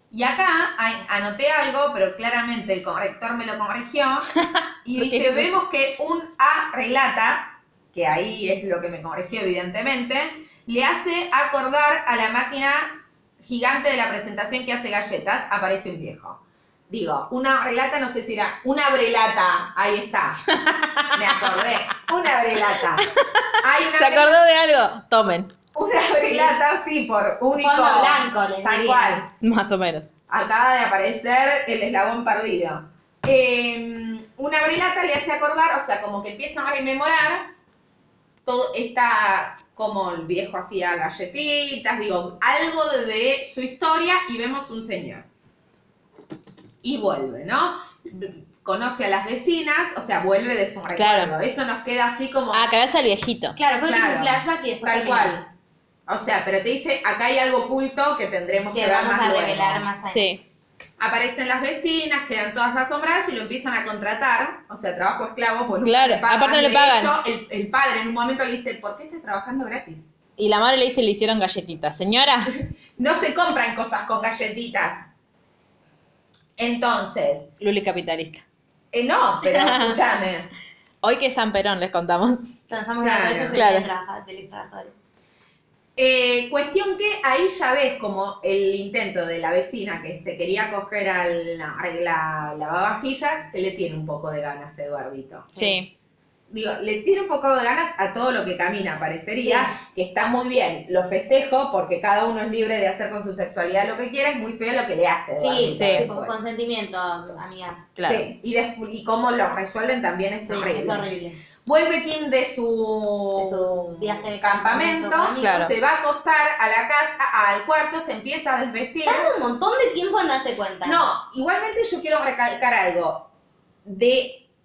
Y acá ay, anoté algo, pero claramente el corrector me lo corrigió. Y ¿Por qué dice, es eso? vemos que un A relata, que ahí es lo que me corrigió evidentemente, le hace acordar a la máquina gigante de la presentación que hace galletas, aparece un viejo. Digo, una relata, no sé si era una brelata, ahí está. Me acordé, una brelata. Hay una ¿Se bre- acordó de algo? Tomen, Una brelata, sí, por único. Fondo blanco, les Tal diría. cual. más o menos. Acaba de aparecer el eslabón perdido. Eh, una brilata le hace acordar, o sea, como que empiezan a rememorar todo esta, como el viejo hacía galletitas, digo, algo de su historia y vemos un señor. Y vuelve, ¿no? Conoce a las vecinas, o sea, vuelve de su recuerdo. Eso nos queda así como Ah, cabeza el viejito. Claro, fue Claro. tipo un flashback y después... tal terminó. cual. O sea, pero te dice, acá hay algo oculto que tendremos que, Que ver vamos más a luego. revelar más adelante. Sí. Aparecen las vecinas, quedan todas asombradas y lo empiezan a contratar. O sea, trabajo esclavo, pues nunca Claro, aparte no le De pagan. hecho, el, el padre en un momento le dice, ¿por qué estás trabajando gratis? Y la madre le dice, le hicieron galletitas. Señora, No se compran cosas con galletitas. Entonces, Luli capitalista. eh, no, pero escúchame. Hoy que es San Perón, les contamos. Pensamos Claro. en la noche Claro. de trabaja- de los trabajadores. Eh, cuestión que ahí ya ves como el intento de la vecina que se quería coger al a la lavavajillas, que le tiene un poco de ganas a Eduardito. Sí. Digo, le tiene un poco de ganas a todo lo que camina, parecería, que está muy bien. Lo festejo porque cada uno es libre de hacer con su sexualidad lo que quiera, es muy feo lo que le hace. Sí, Eduardito sí. después. tipo, consentimiento, amiga. Claro. Sí, Y, despu- y cómo lo resuelven también es Sí, horrible. es horrible. Vuelve Kim de su, De su viaje de campamento, campamento, Claro. se va a acostar a la casa, al cuarto, se empieza a desvestir. Tarda un montón de tiempo en darse cuenta. No, igualmente yo quiero recalcar algo. De